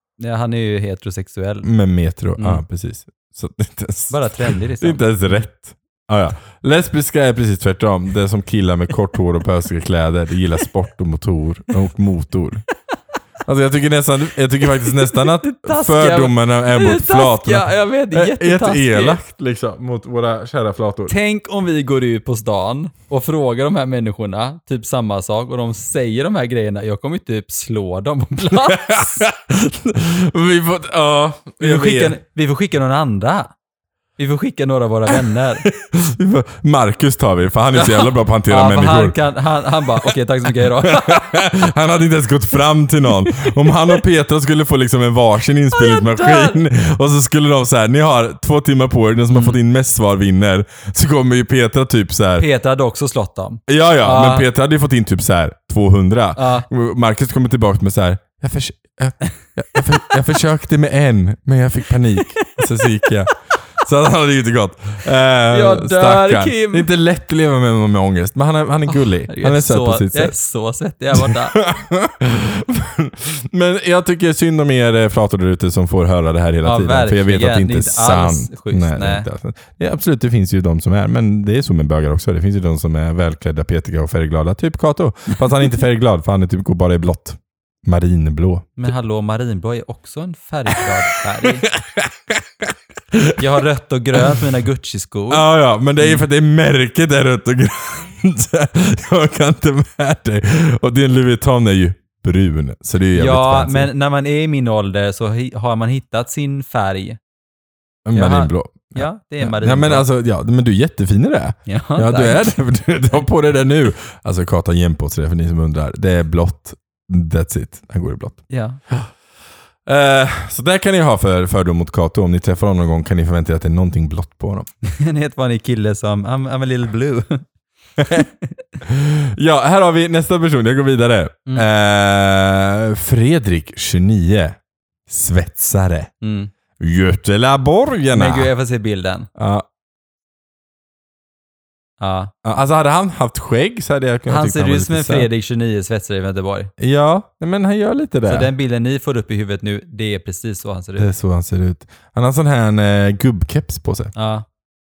Ja, han är ju heterosexuell. Men metro, Mm. ja precis. Så det är inte ens, Bara trendig det är liksom. inte ens rätt. Ah, ja. Lesbiska är precis tvärtom. Det är som killar med kort hår och pösiga kläder. De gillar sport och motor. Och motor. Alltså jag tycker, nästan, jag tycker faktiskt nästan att Taskiga- fördomarna är mot flatorna. Taskiga, jag vet. Eh, Jättetaskiga. Jätteelakt liksom mot våra kära flator. Tänk om vi går ut på stan och frågar de här människorna typ samma sak och de säger de här grejerna. Jag kommer ju typ slå dem på plats. vi får, ja, Vi får, jag skicka, vet. vi får skicka någon andra. Vi får skicka några av våra vänner. Vi får- Marcus tar vi, för han är så jävla bra på att hantera Ja, för människor. han, kan, han, han bara, okej tack så mycket, hejdå. Han hade inte ens gått fram till någon. Om han och Petra skulle få liksom en varsin inspelningsmaskin och så skulle de så här, ni har två timmar på er, den som har fått in mest svar vinner. Så kommer ju Petra typ så här. Peter hade också slått dem. ja ja, Ah. men Petra hade ju fått in typ så här 200. Ja. Marcus kommer tillbaka med så här, jag, förs- jag, jag, jag, för- jag försökte med en, men jag fick panik. Och så, så gick jag. Så han hade ju inte gått. Eh, Jag dör, stackarn. Kim. Det är inte lätt att leva med någon med ångest, men han är, han är gullig. han är söt på sitt Jag är sätt. så svettig här borta. Men jag tycker synd om er eh, flator där ute som får höra det här hela Ja, tiden. För jag vet verkligen. att det inte är, alls sant. schysst, Nej, det är nej. inte alls sant. Ja, absolut, det finns ju de som är, men det är så med bögar också. Det finns ju de som är välklädda, petiga och färgglada. Typ Kato. Fast han är inte färgglad, för han är typ, går bara i blått. Marinblå. Men hallå, marinblå är också en färgglad färg. Jag har rött och grönt på mina Gucci-skor. Ja, ja, men Mm. det är ju för att det är märket där rött och grönt. Jag kan inte med dig. Och din Louis Vuitton är ju brun, så det är ju jävligt Ja, fancy. men när man är i min ålder så hi- har man hittat sin färg. Marinblå. Ja, det är marinblå. Ja, men alltså, ja, men du är jättefin i det. Ja, Ja, tack. du är det. Du- Du har på dig det nu. Alltså Kata Jämpås, det är för ni som undrar. Det är blått. That's it. Han går i blått. Ja. Eh, så där kan ni ha för fördom mot Kato. Om ni träffar honom någon gång kan ni förvänta er att det är någonting blått på honom. En helt vanlig kille som, I'm, I'm a little blue. Ja, här har vi nästa person. Jag går vidare. Mm. Eh, Fredrik, 29. Svetsare. Mm. Götelaborgarna. Men gud, jag får se bilden. Ja, Ja. alltså hade han haft skägg så hade jag kunnat Han tyckt ser var ut som lite en söt. Fredrik 29 svetsare i Göteborg. Ja, men han gör lite det. Så den bilden ni får upp i huvudet nu, det är precis så han ser Det är ut. så han ser ut. Han har sån här eh, gubbkeps på sig. Ja.